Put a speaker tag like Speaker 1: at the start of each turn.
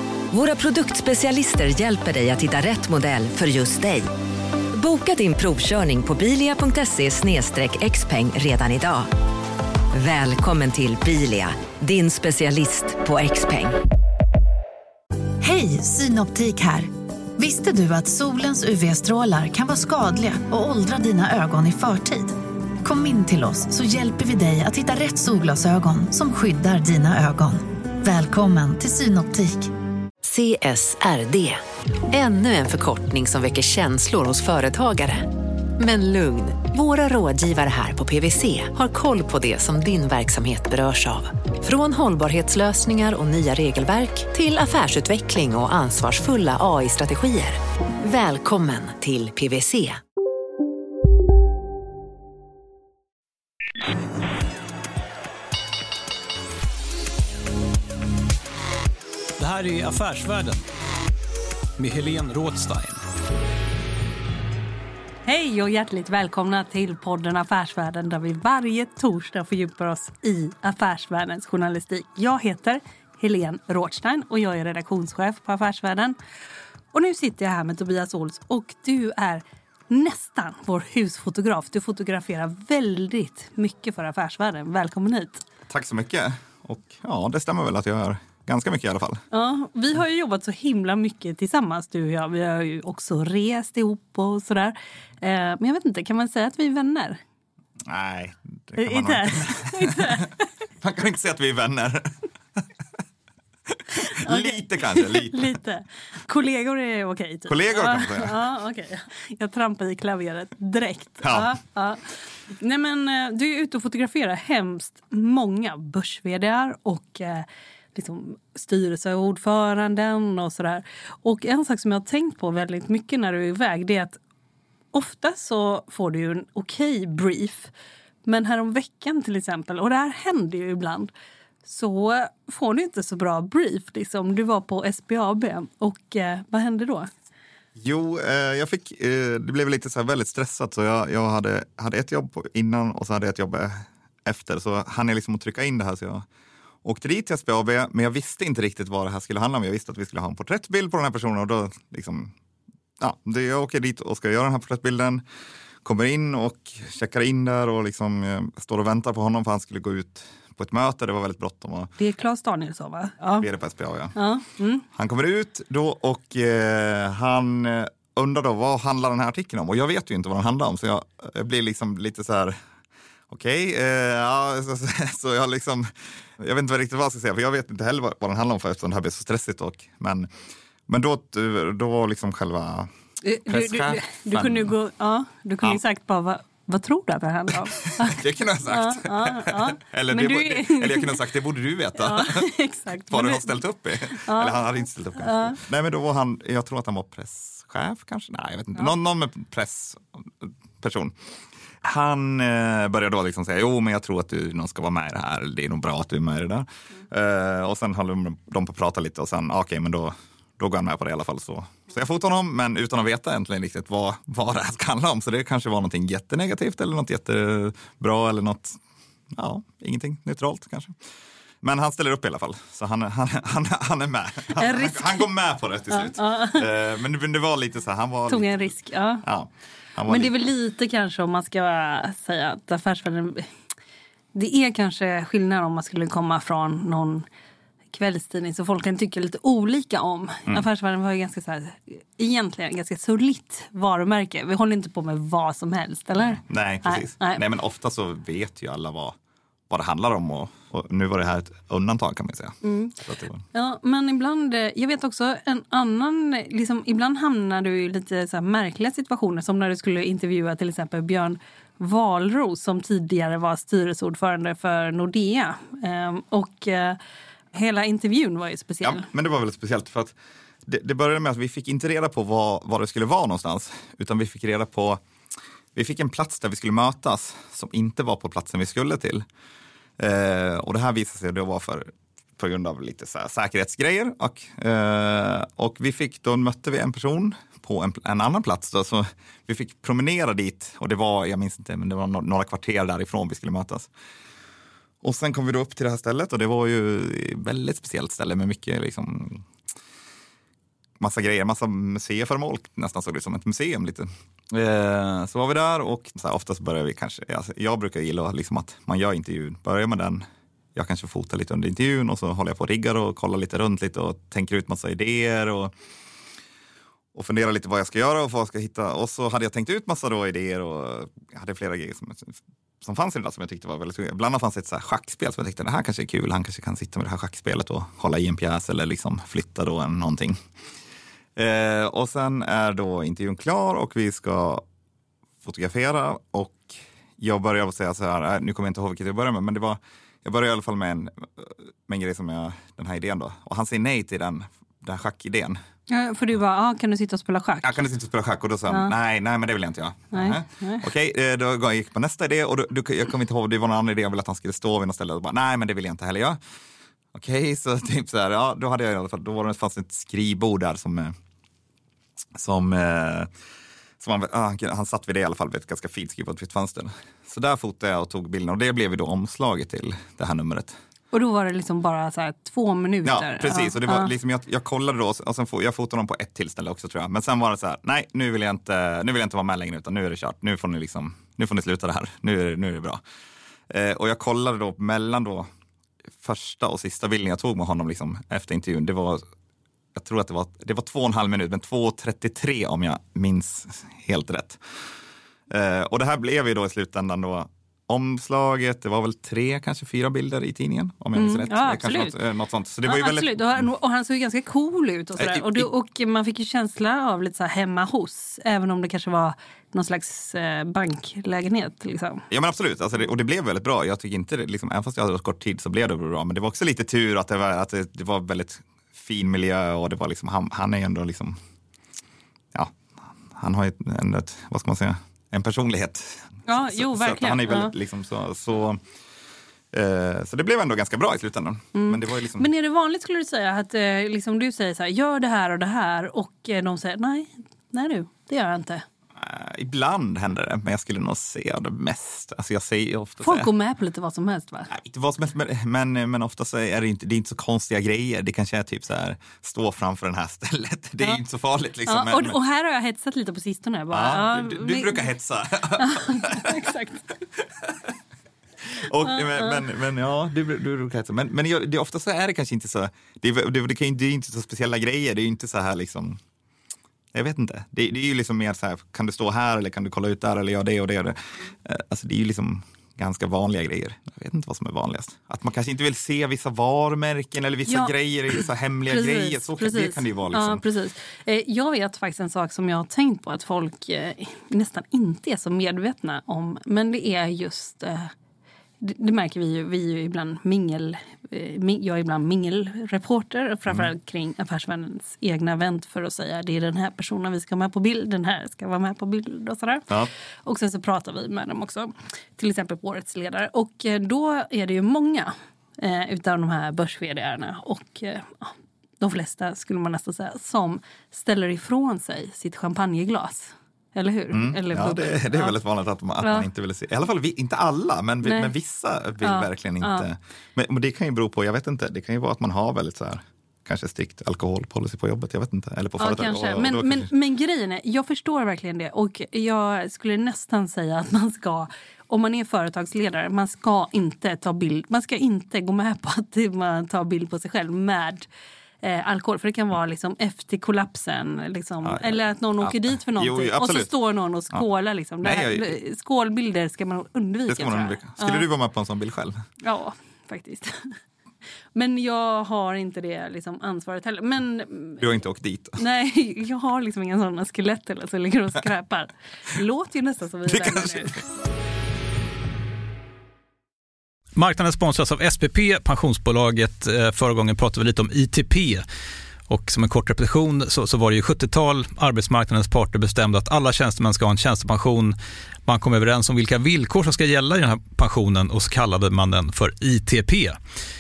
Speaker 1: Våra produktspecialister hjälper dig att hitta rätt modell för just dig. Boka din provkörning på bilia.se xpeng redan idag. Välkommen till Bilia, din specialist på XPeng.
Speaker 2: Hej, Synoptik här. Visste du att solens UV-strålar kan vara skadliga och åldra dina ögon i förtid? Kom in till oss så hjälper vi dig att hitta rätt solglasögon som skyddar dina ögon. Välkommen till Synoptik.
Speaker 3: CSRD, ännu en förkortning som väcker känslor hos företagare. Men lugn, våra rådgivare här på PWC har koll på det som din verksamhet berörs av. Från hållbarhetslösningar och nya regelverk till affärsutveckling och ansvarsfulla AI-strategier. Välkommen till PWC.
Speaker 4: Det här är Affärsvärlden med Helene Rådstein.
Speaker 5: Hej och hjärtligt välkomna till podden Affärsvärlden där vi varje torsdag fördjupar oss i affärsvärldens journalistik. Jag heter Helene Rådstein och jag är redaktionschef på Affärsvärlden. Och nu sitter jag här med Tobias Ols och du är nästan vår husfotograf. Du fotograferar väldigt mycket för Affärsvärlden. Välkommen hit.
Speaker 6: Tack så mycket. Och ja, det stämmer väl att jag gör ganska mycket i alla fall.
Speaker 5: Ja, vi har ju jobbat så himla mycket tillsammans du och jag. Vi har ju också rest ihop och sådär. Eh, men jag vet inte, kan man säga att vi är vänner?
Speaker 6: Nej, det kan man
Speaker 5: Inte?
Speaker 6: Man kan inte säga att vi är vänner. Lite kanske, lite.
Speaker 5: Lite. Kollegor är okej? Typ.
Speaker 6: Kollegor
Speaker 5: Ja,
Speaker 6: säga.
Speaker 5: Ja, okej. Jag trampar i klaveret direkt.
Speaker 6: Ja.
Speaker 5: ja. Nej, men, eh, du är ute och fotograferar hemskt många börs och eh, liksom styrelseordföranden och sådär. Och en sak som jag har tänkt på väldigt mycket när du är iväg det är att ofta så får du ju en okej brief. Men häromveckan, till exempel, och det här händer ju ibland så får du inte så bra brief. Liksom. Du var på SBAB och eh, vad hände då?
Speaker 6: Jo, eh, jag fick, eh, det blev lite så här väldigt stressat så jag, jag hade, hade ett jobb innan och så hade jag ett jobb eh, efter. Så hann jag liksom att trycka in det här så jag åkte dit till SBAB men jag visste inte riktigt vad det här skulle handla om. Jag visste att vi skulle ha en porträttbild på den här personen och då liksom, ja, det, jag åker dit och ska göra den här porträttbilden. Kommer in och checkar in där och liksom, eh, står och väntar på honom för han skulle gå ut på ett möte. Det var väldigt bråttom. Och,
Speaker 5: Det är Claes Danielsson, va? Ja.
Speaker 6: vd på SBA, ja.
Speaker 5: ja. Mm.
Speaker 6: Han kommer ut då och eh, han eh, undrar då vad handlar den här artikeln om? Och jag vet ju inte vad den handlar om så jag, jag blir liksom lite så här Okej, eh, ja, så, så, så jag liksom, jag vet inte riktigt vad jag ska säga för jag vet inte heller vad, den handlar om för eftersom det här blev så stressigt. Och, men, men då, då var liksom själva
Speaker 5: Du, du, du, du, kunde ju gå, ja, du kunde
Speaker 6: Ja.
Speaker 5: sagt bara vad, vad tror du att det handlar om?
Speaker 6: Det kunde jag ha sagt.
Speaker 5: Ja, ja,
Speaker 6: eller, det,
Speaker 5: du
Speaker 6: eller jag kunde ha sagt, det borde du veta.
Speaker 5: Exakt.
Speaker 6: Vad du- har ställt upp i. Eller han hade inte ställt upp kanske. Nej men då var han, jag tror att han var presschef kanske? Nej jag vet inte, någon, någon med pressperson. Han eh, började då liksom säga, jo men jag tror att du någon ska vara med i det här, det är nog bra att du är med i det där. Eh, och sen höll de, de på att prata lite och sen, ah, okej men då, då går han med på det i alla fall. Så, så jag fotade honom, men utan att veta egentligen riktigt vad, vad det här ska handla om. Så det kanske var någonting jättenegativt eller något jättebra eller något, ja, ingenting neutralt kanske. Men han ställer upp i alla fall, så han, han, han, han är med. Han, han, han går med på det till slut. Eh, Men, det, men det var lite så här, han var...
Speaker 5: Tog en risk, ja.
Speaker 6: Ja,
Speaker 5: Men det är väl lite kanske om man ska säga att affärsvärlden... Det är kanske skillnad om man skulle komma från någon kvällstidning så folk kan tycka lite olika om.
Speaker 6: Mm.
Speaker 5: Affärsvärlden var ju ganska så här, egentligen ganska solitt varumärke. Vi håller inte på med vad som helst, eller?
Speaker 6: nej, precis.
Speaker 5: Nej,
Speaker 6: nej. men ofta så vet ju alla vad, vad det handlar om och, och nu var det här ett undantag kan man säga.
Speaker 5: Mm.
Speaker 6: Var,
Speaker 5: Ja, men ibland, eh, jag vet också en annan, liksom, ibland hamnar du i lite så märkliga situationer som när du skulle intervjua till exempel Björn Wahlroos som tidigare var styrelseordförande för Nordea. Ehm, och eh, hela intervjun var ju speciell.
Speaker 6: ja, men det var väldigt speciellt för att det, det började med att vi fick inte reda på vad, vad det skulle vara någonstans, utan vi fick reda på vi fick en plats där vi skulle mötas som inte var på platsen vi skulle till. Eh, och det här visade sig då vara för, på grund av lite så här säkerhetsgrejer. Och, eh, och vi fick, då mötte vi en person på en, en annan plats. Då, så vi fick promenera dit och det var, jag minns inte, men det var no- några kvarter därifrån vi skulle mötas. och sen kom vi då upp till det här stället och det var ju ett väldigt speciellt ställe med mycket liksom massa grejer, massa museiföremål, nästan såg det som ett museum lite. Eh, så var vi där och så här, oftast börjar vi kanske, alltså, jag brukar gilla liksom att man gör intervjun, börjar med den, jag kanske fotar lite under intervjun och så håller jag på och riggar och kollar lite runt lite och tänker ut massa idéer och, och funderar lite vad jag ska göra och vad jag ska hitta. Och så hade jag tänkt ut massa då idéer och hade flera grejer som, som fanns i det där som jag tyckte var väldigt kul. Bland annat fanns ett så här schackspel som jag tyckte det här kanske är kul. Han kanske kan sitta med det här schackspelet och hålla i en pjäs eller liksom flytta då en, någonting. Eh, och sen är då intervjun klar och vi ska fotografera och jag börjar säga så här, nu kommer jag inte ihåg vilket jag börjar med, men det var, jag börjar i alla fall med en, med en grej som jag, den här idén då. Och han säger nej till den, den här schackidén.
Speaker 5: Ja, för du bara, ah, kan du sitta och spela schack?
Speaker 6: Jag kan du sitta och spela schack? Och då sa han, ja. nej, nej, men det vill jag inte göra.
Speaker 5: Nej, nej.
Speaker 6: Okej, eh, då gick jag på nästa idé och då, då, jag kommer inte ihåg, det var någon annan idé, jag ville att han skulle stå vid något ställe och bara, nej, men det vill jag inte heller göra. Okej, så typ så här, ja, då hade jag i alla fall, då var det, fanns ett skrivbord där som eh, som, eh, som han, ah, han satt vid det i alla fall, vid ett ganska fint skrivbord vid ett fönster. Så där fotade jag och tog bilden och det blev ju då omslaget till det här numret.
Speaker 5: Och då var det liksom bara så två minuter?
Speaker 6: Ja, precis. Och det var liksom, jag, jag kollade då och sen jag fotade dem på ett tillställe också tror jag. Men sen var det så här, nej nu vill jag inte, nu vill jag inte vara med längre utan nu är det kört. Nu får ni, liksom, nu får ni sluta det här. Nu är det, nu är det bra. Eh, och jag kollade då mellan då första och sista bilden jag tog med honom liksom, efter intervjun. Det var jag tror att det var, det var två och en halv minut, men 2.33 om jag minns helt rätt. Eh, och det här blev ju då i slutändan då omslaget, det var väl tre, kanske fyra bilder i tidningen om jag minns mm, rätt.
Speaker 5: Ja, absolut.
Speaker 6: Något, eh, något, sånt. Så det
Speaker 5: ja,
Speaker 6: var ju
Speaker 5: absolut. Väldigt... Och, han såg ganska cool ut och, sådär. Äh, och, det, och man fick ju känsla av lite så hemma hos, även om det kanske var någon slags eh, banklägenhet. Liksom.
Speaker 6: Ja men absolut, alltså det, och det blev väldigt bra. Jag tycker inte, liksom, även fast jag hade kort tid så blev det bra. Men det var också lite tur att det var, att det, det var väldigt fin miljö och det var liksom, han, han är ändå liksom, ja, han har ju ändå ett, vad ska man säga, en personlighet.
Speaker 5: Ja, så, jo, verkligen.
Speaker 6: han är väldigt ja. liksom så, så eh, så det blev ändå ganska bra i slutändan.
Speaker 5: Mm.
Speaker 6: Men, det var liksom...
Speaker 5: Men är det vanligt skulle du säga att eh, liksom du säger så här, gör det här och det här och eh, de säger nej, nej du, det gör jag inte.
Speaker 6: Ibland händer det, men jag skulle nog säga det mest. Alltså jag säger ofta
Speaker 5: Folk går med på lite vad som helst va?
Speaker 6: Nej, inte vad som helst, men, men, men ofta så är det inte, det är inte så konstiga grejer. Det kanske är typ så här, stå framför det här stället. Det är ja. inte så farligt. Liksom.
Speaker 5: Ja, och, och, här har jag hetsat lite på sistone. Bara,
Speaker 6: ja, du, du, du brukar hetsa.
Speaker 5: exakt.
Speaker 6: Och, men, men, men, ja, du, du brukar hetsa. Men, men det, ofta så är det kanske inte så, det, det, det, kan, det är inte så speciella grejer. Det är inte så här liksom jag vet inte. Det, det, är ju liksom mer så här, kan du stå här eller kan du kolla ut där eller göra det och det. Och det. Eh, alltså det är ju liksom ganska vanliga grejer. Jag vet inte vad som är vanligast. Att man kanske inte vill se vissa varumärken eller vissa ja. grejer, så hemliga precis, grejer. Så precis. det kan det ju vara. Liksom.
Speaker 5: Ja, precis. Eh, jag vet faktiskt en sak som jag har tänkt på att folk eh, nästan inte är så medvetna om. Men det är just det, märker vi ju. Vi är ju ibland mingel... Eh, jag är ibland mingelreporter, framförallt mm. kring Affärsvärldens egna event för att säga det är den här personen vi ska ha med på bild, den här ska vara med på bild och sådär. Ja. Och sen så pratar vi med dem också, till exempel på Årets ledare. Och eh, då är det ju många eh, utav de här börs och eh, de flesta skulle man nästan säga, som ställer ifrån sig sitt champagneglas eller hur?
Speaker 6: Mm.
Speaker 5: Eller
Speaker 6: ja, det, det, är väldigt vanligt att, man, att ja. man inte vill se. I alla fall inte alla, men, men vissa vill ja. verkligen inte. Men, men, det kan ju bero på, jag vet inte, det kan ju vara att man har väldigt så här kanske strikt alkoholpolicy på jobbet. Jag vet inte. Eller på
Speaker 5: ja, kanske. Och, och men, men, kanske... men grejen är, jag förstår verkligen det. Och jag skulle nästan säga att man ska, om man är företagsledare, man ska inte ta bild. Man ska inte gå med på att man tar bild på sig själv med eh, alkohol. För det kan vara liksom efter kollapsen. Liksom, ja, eller att någon ja. åker dit för någonting jo, och så står någon och skålar. Liksom. Nej, här, skålbilder ska man undvika. Det ska man undvika.
Speaker 6: Skulle du vara med på en sån bild själv?
Speaker 5: Ja, faktiskt. Men jag har inte det liksom, ansvaret heller. Men,
Speaker 6: du har inte åkt dit?
Speaker 5: Nej, jag har liksom inga sådana skelett eller så ligger och skräpar. Det låter ju nästan som vi är nu.
Speaker 4: Marknaden sponsras av SPP, pensionsbolaget. Eh, förra gången pratade vi lite om ITP. Och som en kort repetition så, så var det ju 70-tal, arbetsmarknadens parter bestämde att alla tjänstemän ska ha en tjänstepension. Man kom överens om vilka villkor som ska gälla i den här pensionen och så kallade man den för ITP.